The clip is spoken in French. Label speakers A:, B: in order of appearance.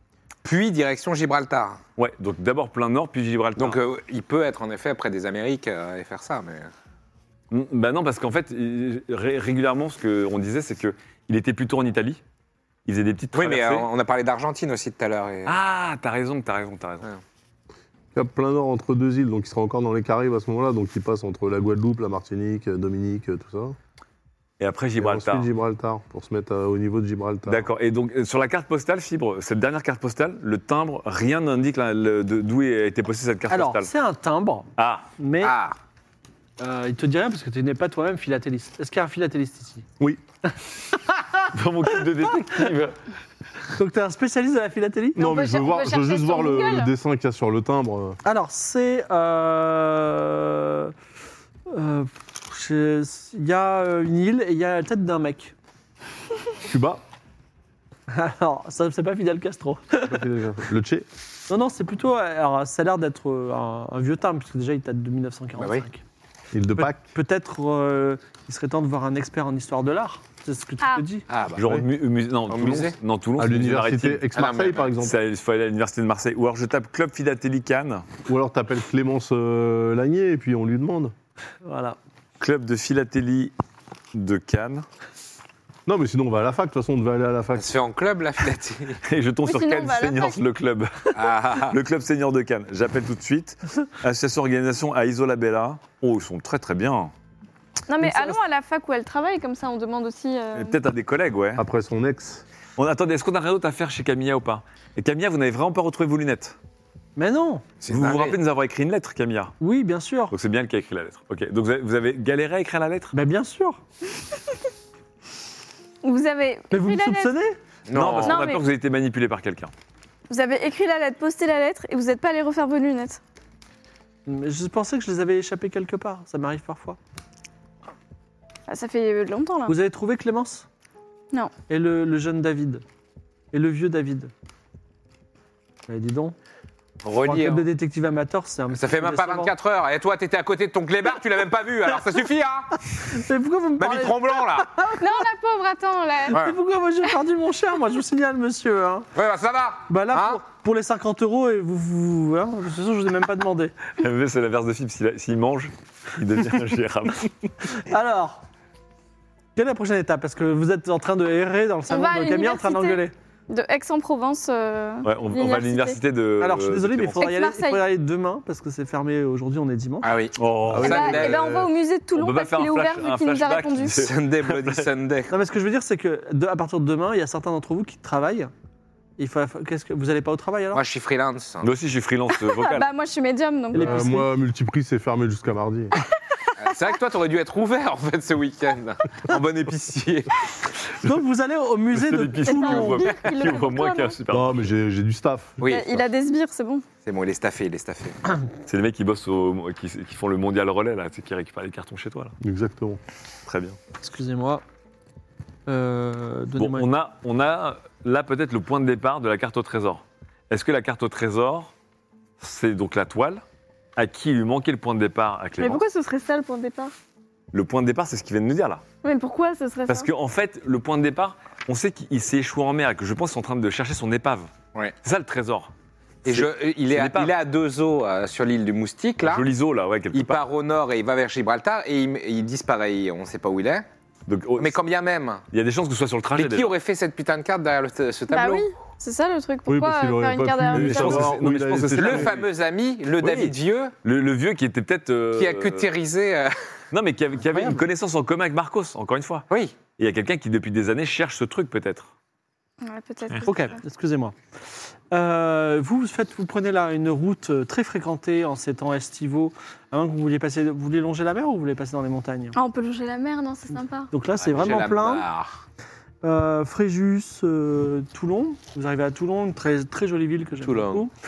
A: puis direction Gibraltar.
B: Ouais, donc d'abord plein nord puis Gibraltar.
A: Donc euh, il peut être en effet près des Amériques euh, et faire ça, mais
B: Mm, Bah non, parce qu'en fait, il- ré- régulièrement, ce qu'on disait, c'est que il était plutôt en Italie. Il faisait des petites
A: oui, mais
B: traversées.
A: euh, on a parlé d'Argentine aussi tout à l'heure. et- euh,
B: Ah, t'as raison, t'as raison, t'as raison.
C: Cap plein nord entre deux îles, donc il sera encore dans les Caraïbes à ce moment-là, donc il passe entre la Guadeloupe, la Martinique, euh, Dominique, euh, tout ça.
B: Et après
C: Et
B: Gibraltar.
C: ensuite Gibraltar, pour se mettre euh, au niveau de Gibraltar.
B: D'accord. Et donc, euh, sur la carte postale, Fibre, cette dernière carte postale, le timbre, rien n'indique la- le- de- d'où a été postée cette carte
D: Alors,
B: postale.
D: c'est un timbre,
B: Ah,
D: mais
A: Ah,
D: euh, il te dit rien parce que tu n'es pas toi-même philatéliste. Est-ce qu'il y a un philatéliste ici
B: dans mon kit de détective.
D: Donc, tu es un spécialiste de la philatélie
E: Mais on
C: Non, mais
E: peut
C: je veux,
E: cher- on
C: voir,
E: peut
C: je veux
E: chercher
C: juste
E: sur
C: voir le,
E: Google.
C: le dessin qu'il y a sur le timbre.
D: Alors, c'est. euh, euh, je- Il y a euh, une île et il y a la tête d'un mec.
C: Cuba,
D: Alors, ça, c'est pas Fidel Castro.
C: le Tché.
D: Non, non, c'est plutôt. euh, Alors, ça a l'air d'être euh, un, un vieux timbre, puisque déjà, il date de 1945.
A: Bah
C: Île de
D: Pe-
C: Pâques.
D: Peut-être euh, il serait temps de voir un expert en histoire de l'art. C'est ce que tu
E: Ah.
D: te dis.
A: ah bah,
B: Genre,
A: oui.
B: mu- mu- non,
A: Au
B: Toulon,
A: musée
B: non, Toulon,
C: À
B: c'est le musée
C: l'université
B: maritime.
A: Ah, non, mais-
C: Aix-Marseille, par exemple.
B: Ça, Il faut aller à l'université de Marseille. Ou alors je tape Club Philatélie Cannes,
C: Ou alors t'appelles Clémence euh, Lagné et puis on lui demande.
D: Voilà.
B: Club de Philatélie de Cannes.
C: Non, mais sinon on va à la fac. De toute façon, on devait aller à la
A: ça
C: fac.
A: se fait en club la philatélie.
B: Et je tombe
E: Mais
B: sur
E: sinon,
B: Cannes
E: on va à la
B: Seniors,
E: fac.
B: le club.
A: Ah,
B: Le club senior de Cannes. J'appelle tout de suite. Association organisation à Isola Bella. Oh, ils sont très très bien.
E: Non, mais
D: ça,
E: allons à la fac où elle travaille, comme ça, on demande aussi. euh,
B: Et Peut-être à des collègues, ouais.
C: Après son ex.
B: On, attendez, est-ce qu'on a rien d'autre à faire chez Camilla ou pas Et Camilla, vous n'avez vraiment pas retrouvé vos lunettes.
D: Mais non
A: c'est
B: Vous vous
A: dingue.
B: rappelez de nous avoir écrit une lettre, Camilla
D: Oui, bien sûr.
B: Donc c'est bien elle qui a écrit la lettre. Ok. Donc vous avez, vous avez galéré à écrire la lettre
D: Ben, bien sûr.
E: Vous avez.
D: Mais vous
E: écrit
D: me
E: la lettre-
D: soupçonnez
A: Non,
B: parce
E: Non,
B: qu'on a
E: mais-
B: peur que vous ayez été manipulé par quelqu'un.
E: Vous avez écrit la lettre, posté la lettre, et vous n'êtes pas allé refaire vos lunettes.
D: Mais Je pensais que je les avais échappées quelque part. Ça m'arrive parfois.
E: Ah, ça fait euh, longtemps, là.
D: Vous avez trouvé Clémence
E: Non.
D: Et le, le jeune David Et le vieux David Ben, dis donc, pour un
A: Relire.
D: club de détective amateur, c'est un
A: hein. Ça fait même pas
D: décevant.
A: 24 heures. Et toi, t'étais à côté de ton clébard, tu l'as même pas vu. Alors ça suffit, hein
D: Mais pourquoi vous me
A: Mamie
D: parlez
A: Tremblant, là
E: Non, la pauvre, attends, là.
A: Ouais.
D: Mais pourquoi moi j'ai perdu mon cher Moi, je vous signale, monsieur. hein.
A: Ouais, bah, ça va
D: Bah là,
A: Hein
D: pour, pour les 50 euros, et vous, vous- hein, de toute façon, je vous ai même pas demandé.
B: Mais c'est l'inverse de Philippe. S'il s'il mange, il devient ingérable.
D: Alors, quelle est la prochaine étape Parce que vous êtes en train de errer dans le salon
E: va à
D: de Camille en train
E: l'université.
D: d'engueuler.
E: De Aix-en-Provence. euh,
B: Ouais, on, on va à l'université de.
D: Alors, je suis désolé,
B: de
D: mais il
B: Clémence.
D: faudra y aller- il
E: Aix-Marseille.
D: faudra y aller demain parce que c'est fermé aujourd'hui, on est dimanche.
A: Ah oui.
B: Oh,
A: Ah
E: Eh
A: oui.
E: ben,
A: Sunday,
E: eh ben, on va au musée de Toulon
B: euh, peut pas
E: parce
B: faire
E: qu'il est
B: un flash-
E: ouvert vu
B: un
E: qu'il nous a
B: flashback
E: répondu.
B: qui se-
A: Sunday, Bloody Sunday.
D: Non, mais ce que je veux dire, c'est que de- à partir de demain, il y a certains d'entre vous qui travaillent. Il faut, qu'est-ce que, vous n'allez pas au travail alors
A: Moi, je suis freelance.
B: Moi aussi, je suis freelance euh,
E: Ah,
B: vocal.
E: bah moi je suis médium donc.
D: Les-
E: euh,
C: Euh, moi, Multiprix, c'est fermé jusqu'à mardi.
A: Euh, C'est vrai que toi, t'aurais dû être ouvert en fait ce week-end, en bon épicier.
D: Donc vous allez au musée
B: C'est
D: de
B: l'épice qui
E: c'est
B: ouvre-
E: un
B: voit-
E: sbire qui
B: qui
E: le fait
B: ouvre
E: pour
B: moins
E: toi,
B: qu'un
E: non
B: super.
C: non, mais j'ai j'ai du staff.
A: Oui.
E: Il a des sbires, c'est bon.
A: C'est bon, il est staffé, il est staffé.
B: C'est les mecs qui bossent au, qui, qui font le mondial relais là, tu sais, qui récupèrent les cartons chez toi là.
C: Exactement.
B: Très bien.
D: Excusez-moi. Euh,
B: Bon,
D: donnez-moi.
B: on a, on a là peut-être le point de départ de la carte au trésor. Est-ce que la carte au trésor, c'est donc la toile à qui lui manquait le point de départ à
E: Mais
B: Clément
E: pourquoi ce serait ça le point de départ
B: Le point de départ, c'est ce qu'il vient de nous dire là.
E: Mais pourquoi ce serait
B: Parce
E: ça
B: qu'en en fait, le point de départ, on sait qu'il s'est échoué en mer et que je pense qu'ils sont en train de chercher son épave.
A: Ouais.
B: C'est ça le trésor.
A: Et je, euh, il,
B: ce
A: est à,
B: n'est pas-
A: il est à deux eaux euh, sur l'île du Moustique, là.
B: Joli zoo là, ouais, quelque
A: Il
B: part.
A: part au nord et il va vers Gibraltar et il, il disparaît. Il- On ne sait pas où il est.
B: Donc, oh,
A: Mais quand bien même.
B: Il y a Hein, des chances que ce soit sur le trajet.
A: Mais qui
B: déjà.
A: aurait fait cette putain de carte derrière le- ce
E: Bah
A: tableau
E: oui, c'est ça le truc.
C: Oui,
E: Pourquoi
C: parce qu'il
E: euh,
C: aurait
E: faire une
C: pas
E: carte
C: pu
E: derrière
B: Mais
E: le
B: je pense que
E: tableau
B: c'est- non, mais je pense que Oh, c'est ça.
A: Le fameux ami, le
B: Oui.
A: David Vieux,
B: Le, le vieux qui était peut-être. euh,
A: qui a cutérisé. euh,
B: Non, mais qui avait, qui avait une connaissance en commun avec Marcos, encore une fois.
A: Oui.
B: Et il y a quelqu'un qui, depuis des années, cherche ce truc, peut-être.
E: Ouais, peut-être.
D: Ok, excusez-moi. Euh, vous, faites, vous prenez là une route euh, très fréquentée en ces temps estivaux. À moins que vous vouliez passer, vous voulez longer la mer ou vous voulez passer dans les montagnes
E: Ah, on peut longer la mer, non C'est sympa.
D: Donc là, c'est
A: Ah,
D: vraiment
A: j'ai la
D: plein.
A: barre.
D: Euh, Fréjus, euh, Toulon. Vous arrivez à Toulon, une très, très jolie ville que j'aime
A: Toulon.
D: beaucoup.